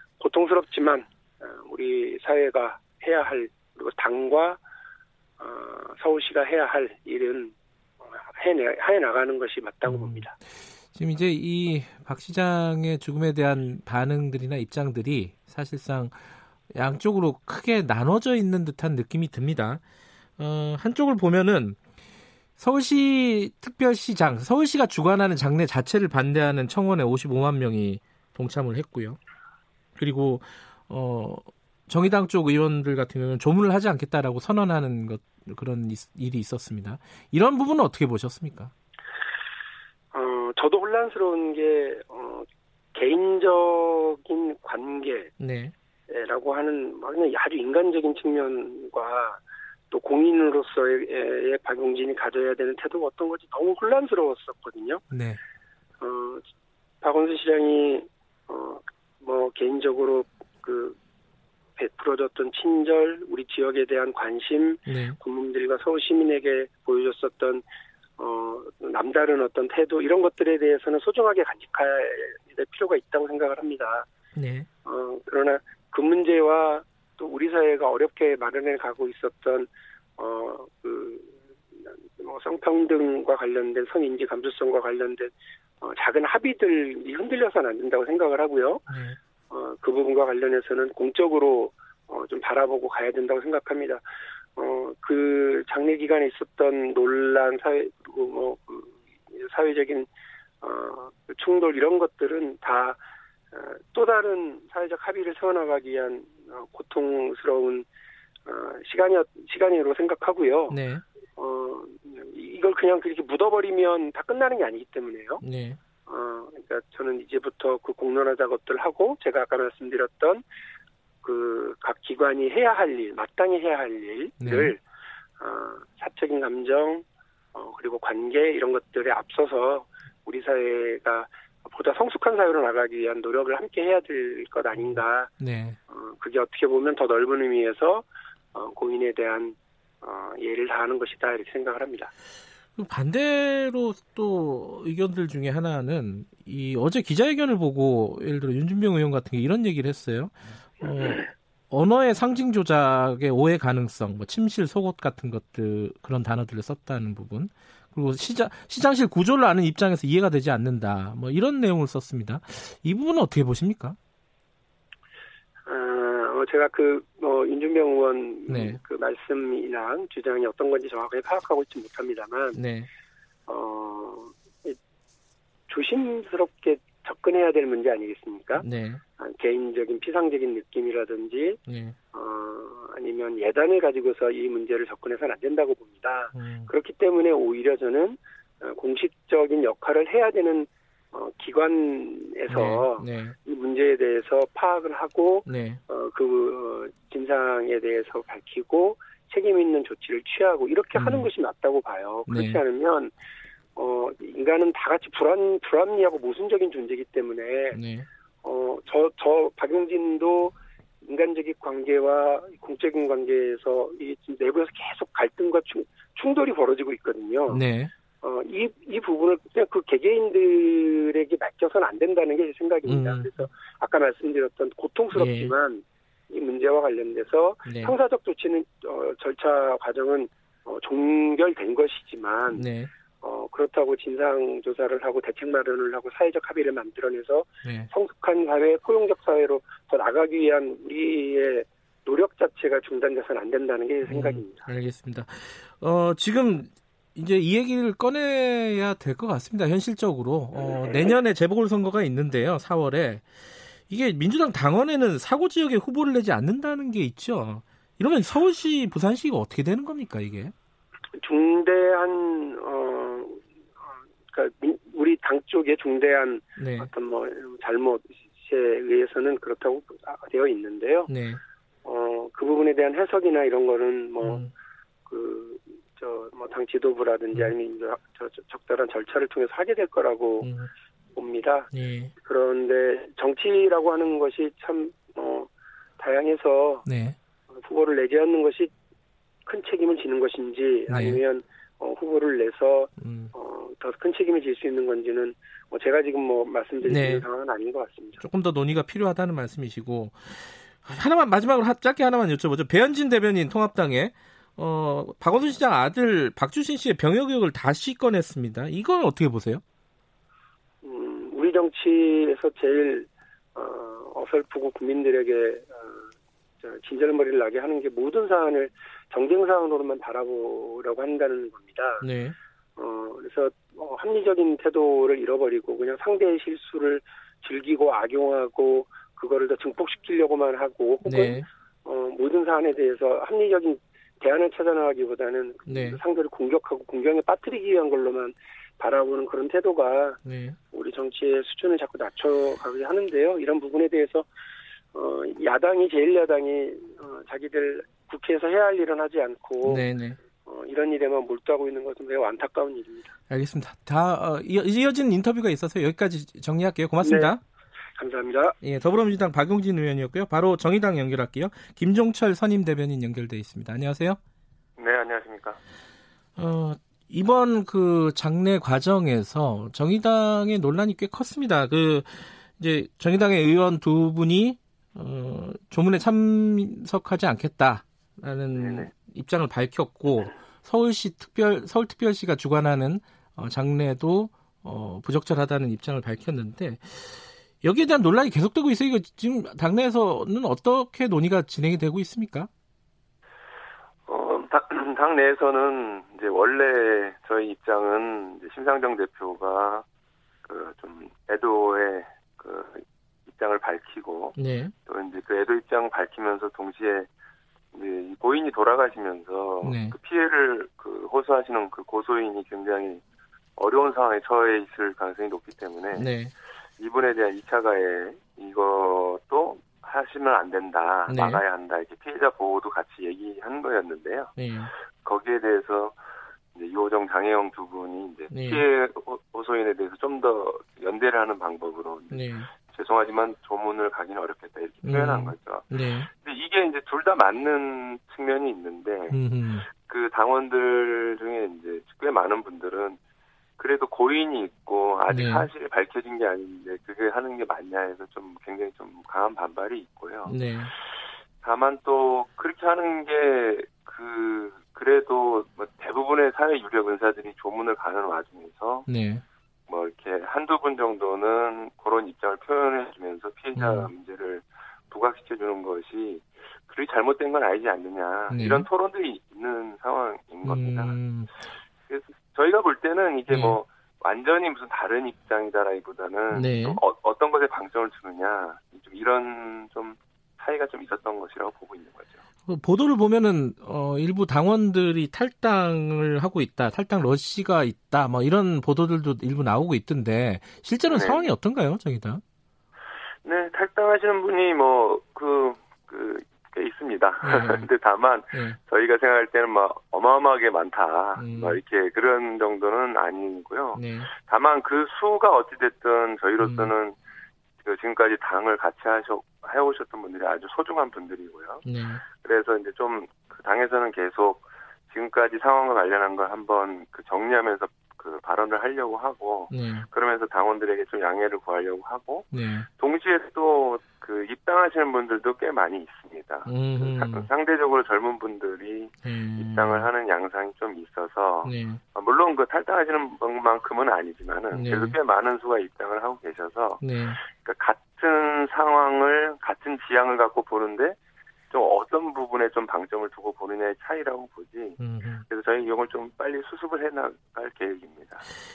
고통스럽지만 어, 우리 사회가 해야 할 그리고 당과 어, 서울시가 해야 할 일은 어, 해내, 해 나가는 것이 맞다고 음. 봅니다. 지금 이제 이 박 시장의 죽음에 대한 반응들이나 입장들이 사실상 양쪽으로 크게 나눠져 있는 듯한 느낌이 듭니다. 어, 한쪽을 보면은 서울시 특별시장, 서울시가 주관하는 장례 자체를 반대하는 청원에 55만 명이 동참을 했고요. 그리고 어, 정의당 쪽 의원들 같은 경우는 조문을 하지 않겠다라고 선언하는 것 그런 이- 일이 있었습니다. 이런 부분은 어떻게 보셨습니까? 어, 저도 혼란스러운 게 어, 개인적인 관계 네, 라고 하는 뭐 그냥 아주 인간적인 측면과 또 공인으로서의 박용진이 가져야 되는 태도가 어떤 건지 너무 혼란스러웠었거든요. 네, 어, 박원순 시장이 어, 뭐 개인적으로 그 베풀어줬던 친절, 우리 지역에 대한 관심, 네, 국민들과 서울 시민에게 보여줬었던 어, 남다른 어떤 태도 이런 것들에 대해서는 소중하게 될 필요가 있다고 생각을 합니다. 네, 어, 그러나 그 문제와 또 우리 사회가 어렵게 마련해 가고 있었던 어, 그, 뭐 성평등과 관련된 성인지 감수성과 관련된 어, 작은 합의들이 흔들려서는 안 된다고 생각을 하고요. 네. 어, 그 부분과 관련해서는 공적으로 어, 좀 바라보고 가야 된다고 생각합니다. 어, 그 장례 기간에 있었던 논란, 사회, 그리고 뭐, 그 사회적인, 어, 그 충돌 이런 것들은 다, 어, 또 다른 사회적 합의를 세워나가기 위한 어, 고통스러운, 어, 시간이, 시간으로 생각하고요. 네, 어, 이걸 그냥 그렇게 묻어버리면 다 끝나는 게 아니기 때문에요. 네, 어, 그러니까 저는 이제부터 그 공론화 작업들 하고 제가 아까 말씀드렸던 그 각 기관이 해야 할 일, 마땅히 해야 할 일을 네. 어, 사적인 감정 어, 그리고 관계 이런 것들에 앞서서 우리 사회가 보다 성숙한 사회로 나가기 위한 노력을 함께 해야 될 것 아닌가. 네. 어, 그게 어떻게 보면 더 넓은 의미에서 어, 공인에 대한 어, 예를 다하는 것이다 이렇게 생각을 합니다. 반대로 또 의견들 중에 하나는 이 어제 기자회견을 보고 예를 들어 윤준병 의원 같은 게 이런 얘기를 했어요. 어, 언어의 상징 조작의 오해 가능성, 뭐 침실, 속옷 같은 것들 그런 단어들을 썼다는 부분. 그리고 시장 시장실 구조를 아는 입장에서 이해가 되지 않는다. 뭐 이런 내용을 썼습니다. 이 부분은 어떻게 보십니까? 어, 제가 그, 뭐, 윤준병 의원 네. 그 말씀이나 주장이 어떤 건지 정확하게 파악하고 있지 못합니다만, 네, 어, 이- 조심스럽게 접근해야 될 문제 아니겠습니까? 네, 아, 개인적인 피상적인 느낌이라든지, 네. 어, 아니면 예단을 가지고서 이 문제를 접근해서는 안 된다고 봅니다. 음, 그렇기 때문에 오히려 저는 어, 공식적인 역할을 해야 되는 어, 기관에서 네, 이 문제에 대해서 파악을 하고 네, 어, 그 어, 진상에 대해서 밝히고 책임 있는 조치를 취하고 이렇게 음. 하는 것이 맞다고 봐요. 그렇지 네. 않으면 어, 인간은 다 같이 불안 불합리하고 모순적인 존재이기 때문에 네, 어, 저, 저 박용진도 인간적인 관계와 공적인 관계에서 이 내부에서 계속 갈등과 충, 충돌이 벌어지고 있거든요. 네, 어, 이, 이 부분을 그냥 그 개개인들에게 맡겨서는 안 된다는 게 제 생각입니다. 음. 그래서 아까 말씀드렸던 고통스럽지만 이 문제와 관련돼서 네, 형사적 조치는 어, 절차 과정은 어, 종결된 것이지만 네, 어, 그렇다고 진상 조사를 하고 대책 마련을 하고 사회적 합의를 만들어내서 네. 성숙한 사회, 포용적 사회로 더 나가기 위한 우리의 노력 자체가 중단돼서는 안 된다는 게제 생각입니다. 음, 알겠습니다. 어, 지금 이제 이 얘기를 꺼내야 될 것 같습니다. 현실적으로 어, 내년에 재보궐 선거가 있는데요. 4월에 이게 민주당 당원에는 사고 지역에 후보를 내지 않는다는 게 있죠. 이러면 서울시, 부산시가 어떻게 되는 겁니까 이게? 중대한 어, 어, 그러니까 민- 우리 당 쪽의 중대한 네, 어떤 뭐 잘못에 의해서는 그렇다고 되어 있는데요. 네, 어, 그 부분에 대한 해석이나 이런 거는 뭐 음, 그, 저, 뭐, 당 지도부라든지 음. 아니면 저, 저, 저 적절한 절차를 통해서 하게 될 거라고 음, 봅니다. 네, 그런데 정치라고 하는 것이 참, 어, 다양해서 네, 후보를 내지 않는 것이 큰 책임을 지는 것인지 네. 아니면 어, 후보를 내서 음, 어, 더 큰 책임이 질수 있는 건지는 뭐 제가 지금 뭐 말씀드릴 수 네. 상황은 아닌 것 같습니다. 조금 더 논의가 필요하다는 말씀이시고 하나만 마지막으로 하- 짧게 하나만 여쭤보죠. 배현진 대변인 통합당에 어, 박원순 시장 아들 박주신 씨의 병역 의혹을 다시 꺼냈습니다. 이건 어떻게 보세요? 음, 우리 정치에서 제일 어, 어설프고 국민들에게 어, 저 진절머리를 나게 하는 게 모든 사안을 정쟁 사안으로만 바라보려고 한다는 겁니다. 네. 어, 그래서 어, 합리적인 태도를 잃어버리고 그냥 상대의 실수를 즐기고 악용하고 그거를 더 증폭시키려고만 하고 혹은 네. 어, 모든 사안에 대해서 합리적인 대안을 찾아나가기보다는 네. 상대를 공격하고 공경에 빠뜨리기 위한 걸로만 바라보는 그런 태도가 네. 우리 정치의 수준을 자꾸 낮춰가게 하는데요. 이런 부분에 대해서 어, 야당이 제1야당이 어, 자기들 국회에서 해야 할 일은 하지 않고 네, 네. 어, 이런 일에만 몰두하고 있는 것은 매우 안타까운 일입니다. 알겠습니다. 다 어, 이어, 이어진 인터뷰가 있어서 여기까지 정리할게요. 고맙습니다. 감사합니다. 예, 더불어민주당 박용진 의원이었고요. 바로 정의당 연결할게요. 김종철 선임 대변인 연결돼 있습니다. 안녕하세요. 네, 안녕하십니까. 어, 이번 그 장례 과정에서 정의당의 논란이 꽤 컸습니다. 그 이제 정의당의 의원 두 분이 어, 조문에 참석하지 않겠다라는 네네. 입장을 밝혔고 서울시 특별 서울특별시가 주관하는 어, 장례도 어, 부적절하다는 입장을 밝혔는데 여기에 대한 논란이 계속되고 있어요. 이거 지금 당내에서는 어떻게 논의가 진행이 되고 있습니까? 어, 당, 당 내에서는 이제 원래 저희 입장은 이제 심상정 대표가 그 좀 애도의 그 입장을 밝히고 네, 또 이제 그 애도 입장 밝히면서 동시에 이 고인이 돌아가시면서 네. 그 피해를 그 호소하시는 그 고소인이 굉장히 어려운 상황에 처해 있을 가능성이 높기 때문에 네, 이분에 대한 2차 가해 이것도 하시면 안 된다 네. 막아야 한다 이렇게 피해자 보호도 같이 얘기한 거였는데요. 네, 거기에 대해서 이제 이호정 장혜영 두 분이 이제 네. 피해 호- 호소인에 대해서 좀 더 연대를 하는 방법으로 네, 죄송하지만 조문을 가기는 어렵겠다 이렇게 음. 표현한 거죠. 네. 근데 이게 이제 둘 다 맞는 측면이 있는데 음흠. 그 당원들 중에 이제 꽤 많은 분들은 그래도 고인이 있고 아직 네. 사실이 밝혀진 게 아닌데 그게 하는 게 맞냐 해서 좀 굉장히 좀 강한 반발이 있고요. 네, 다만 또 그렇게 하는 게 그 그래도 뭐 대부분의 사회 유력 은사들이 조문을 가는 와중에서 네, 뭐 이렇게 한두 분 정도는 그런 입장을 표현해 주면서 피해자 음. 문제를 부각시켜 주는 것이 그리 잘못된 건 아니지 않느냐 네. 이런 토론들이 있는 상황인 겁니다. 음, 그래서 저희가 볼 때는 이게 네. 뭐 완전히 무슨 다른 입장이다라기보다는 네. 좀 어, 떤 것에 방점을 두느냐 좀 이런 좀 차이가 좀 있었던 것이라고 보고 있는 거죠. 그 보도를 보면은 어, 일부 당원들이 탈당을 하고 있다, 탈당 러시가 있다, 뭐 이런 보도들도 일부 나오고 있던데 실제로는 네. 상황이 어떤가요, 정의당? 네, 탈당하시는 분이 뭐, 그, 그, 꽤 있습니다. 네. 근데 다만, 네, 저희가 생각할 때는 막 어마어마하게 많다. 음. 뭐 이렇게 그런 정도는 아니고요. 네, 다만 그 수가 어찌 됐든 저희로서는 음. 그 지금까지 당을 같이 하셔, 해오셨던 분들이 아주 소중한 분들이고요. 네, 그래서 이제 좀 그 당에서는 계속 지금까지 상황과 관련한 걸 한번 그 정리하면서 그 발언을 하려고 하고 네, 그러면서 당원들에게 좀 양해를 구하려고 하고 네, 동시에 또 그 입당하시는 분들도 꽤 많이 있습니다. 음, 그 사- 상대적으로 젊은 분들이 네, 입당을 하는 양상이 좀 있어서 네, 아, 물론 그 탈당하시는 분만큼은 아니지만은 네. 그래도 꽤 많은 수가 입당을 하고 계셔서 네, 그러니까 같은 상황을 같은 지향을 갖고 보는데 좀 어떤 부분에 좀 방점을 두고 보느냐의 차이라고 보지. 음, 그래서 저희 이걸 좀 빨리 수습을 해나갈 계획입니다.